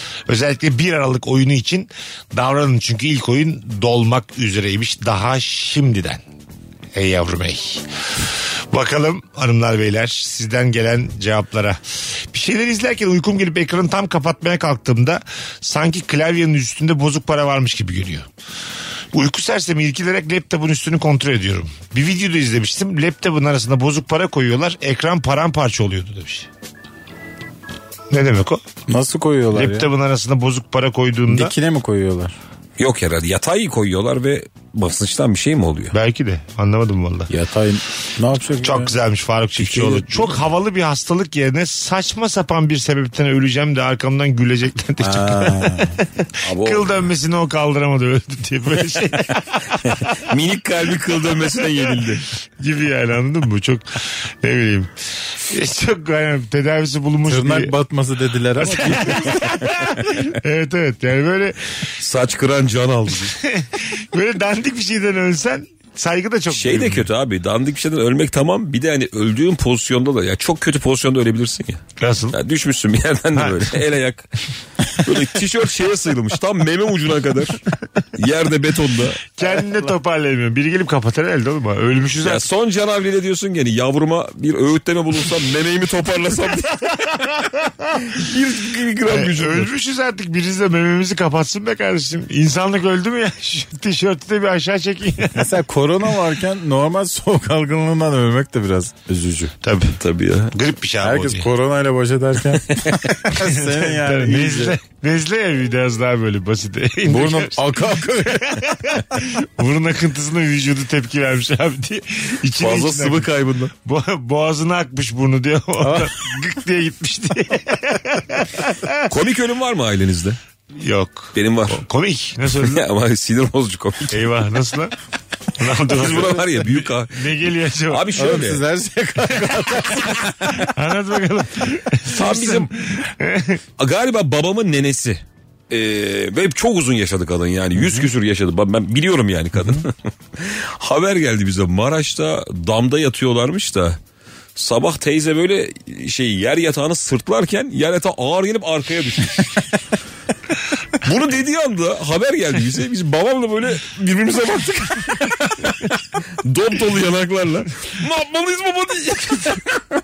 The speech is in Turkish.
Özellikle 1 Aralık oyunu için davranın çünkü ilk oyun dolmak üzereymiş daha şimdiden. Ey yavrum ey. Bakalım hanımlar beyler sizden gelen cevaplara. Bir şeyler izlerken uykum gelip ekranı tam kapatmaya kalktığımda sanki klavyenin üstünde bozuk para varmış gibi geliyor. Uyku sersemi irkilerek laptopun üstünü kontrol ediyorum. Bir videoda izlemiştim. Laptopun arasında bozuk para koyuyorlar. Ekran paramparça oluyordu demiş. Ne demek o? Nasıl koyuyorlar ya? Laptopun arasında bozuk para koyduğunda Dikine mi koyuyorlar? Yok herhalde yatay koyuyorlar ve basınçtan bir şey mi oluyor? belki de anlamadım valla. Yatay ne yapacak? Çok ya? güzelmiş Faruk Çiftçioğlu. Çok havalı bir hastalık yerine saçma sapan bir sebepten öleceğim de arkamdan gülecekler diye. Abo, Kıl dönmesini o kaldıramadı öldü diye böyle şey minik kalbi kıl dönmesine yenildi. gibi yani anladın mı? Çok ne bileyim. E, Çok yani tedavisi bulunmuş Tırnak Ee, bir- batması dediler ama evet evet yani böyle Saç kıran can aldı. böyle dandik bir şeyden ölsen saygı da çok Şey de duyulmuyor. kötü abi dandik bir şeyden ölmek tamam bir de hani öldüğün pozisyonda da ya çok kötü pozisyonda ölebilirsin ya. Nasıl? Ya düşmüşsün bir yerden de böyle el ayak. Böyle tişört şeye sıyrılmış tam meme ucuna kadar. Yerde betonda. Kendini toparlayamıyorum. Biri gelip kapatır elde oğlum. ha. Ölmüşüz Ya artık. son canavliyle diyorsun gene yavruma bir öğütleme bulunsam memeğimi toparlasam diye. Hani bir, bir gram Ee, gücüm yok. ölmüşüz artık. Birisi de mememizi kapatsın be kardeşim. İnsanlık öldü mü ya? Şu tişörtü de bir aşağı çekin. mesela korona varken normal soğuk algınlığından ölmek de biraz üzücü. Tabii. Tabii ya. Grip bir şey abi o Herkes diye. koronayla baş ederken senin yani Tabii, iyice. nezle, nezle ya biraz daha böyle basit. Burnum aka aka. Burun akıntısına vücudu tepki vermiş abi diye. İçine Fazla içine sıvı kaybından. akmış. Bo- boğazına akmış burnu diye. Ondan Gık diye gitmiş diye. Komik ölüm var mı ailenizde? Yok. Benim var. Komik. Nasıl öldü? Ama sinir bozucu komik. Eyvah nasıl lan? Ne oldu? Biz buna var ya büyük ha. Ne geliyor acaba? Abi Oğlum şöyle. siz her şey- şeye Anlat bakalım. Tam bizim galiba babamın nenesi. Ee, ve çok uzun yaşadı kadın yani. Yüz küsür yaşadı. Ben- Ben biliyorum yani kadın. Haber geldi bize. Maraş'ta damda yatıyorlarmış da. Sabah teyze böyle şey yer yatağını sırtlarken yer yatağı ağır gelip arkaya düşmüş. Bunu dediği anda haber geldi bize. Biz babamla böyle birbirimize baktık. Dop dolu yanaklarla. Ne yapmalıyız baba diye.